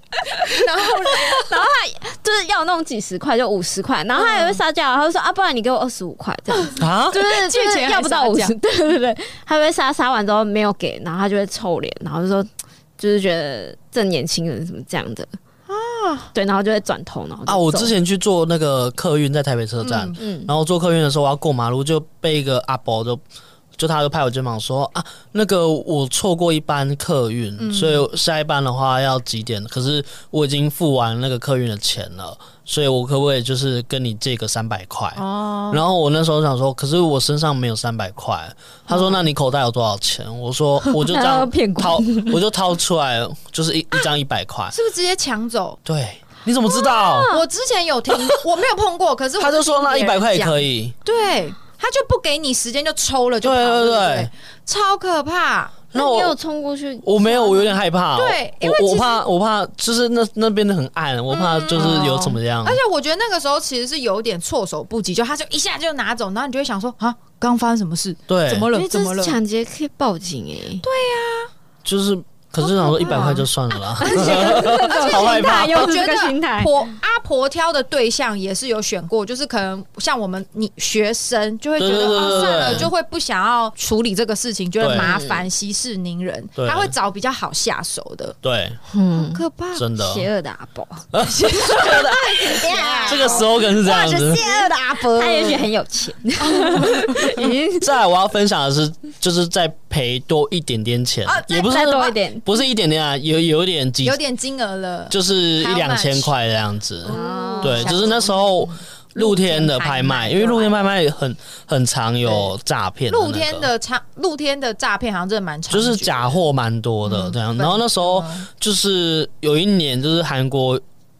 然后 嗯就是要弄几十块就五十块，然后他也会杀价，他就说啊，不然你给我二十五块这样 子，啊，就是借就是钱还要不到杀五价十，对 对对，他会杀杀完之后没有给，然后他就会臭脸，然后就说就是觉得这年轻人怎么这样的啊，对，然后就会转头，然后就啊！我走之前去坐那个客运，在台北车站，嗯然后坐客运的时候，我要过马路，就被一个阿伯就就他就拍我肩膀说啊，那个我错过一班客运，嗯所以下一班的话要几点？可是我已经付完那个客运的钱了，所以我可不可以就是跟你借个三百块？哦，然后我那时候想说，可是我身上没有三百块。他说：“那你口袋有多少钱？”我说：“我就这他要 样骗光掏， 我就掏出来，就是一一张一百块。是不是直接抢走？对，你怎么知道？我之前有听， 我没有碰过，可是啊我啊他就说那一百块也以，可以。对，他就不给你时间就抽了就跑，对对对对嗯不对，超可怕。那 那你有我冲过去？我没有，我有点害怕。对因为我其我实怕我怕就是那那边的很暗，我怕就是有怎么样而。且我觉得那个时候其实是有点措手不及，就他就一下就拿走，然后你就会想说啊，刚发生什么事？对怎，么因了？为怎这么是了？抢劫可以报警哎，就是可是想说一百块就算了啦， 啊 对好害怕。又我是觉哦这得个心态，婆阿婆挑的对象也是有选过，就是可能像我们你学生就会觉对得对对哦算对了，对就会不想要处理这个事情，觉对得麻烦，息事宁人，对他会找比较好下手的。对， 嗯，可怕，真的。邪恶的阿 宝，这个 slogan 是这样子。恶的阿伯他也许很有 钱，已经再来我要分享的是，就是再赔多一点点钱，也不是再多一点不是一点点啊，有有点几有，点金额了，就是一 How much？两千块这样子。哦对，就是那时候露天的拍卖，因为露天拍卖很很常有诈骗、露天。的诈露天的诈骗好像真的蛮长，就是 假货蛮多的这样，嗯然后那时候就是有一年就是韩国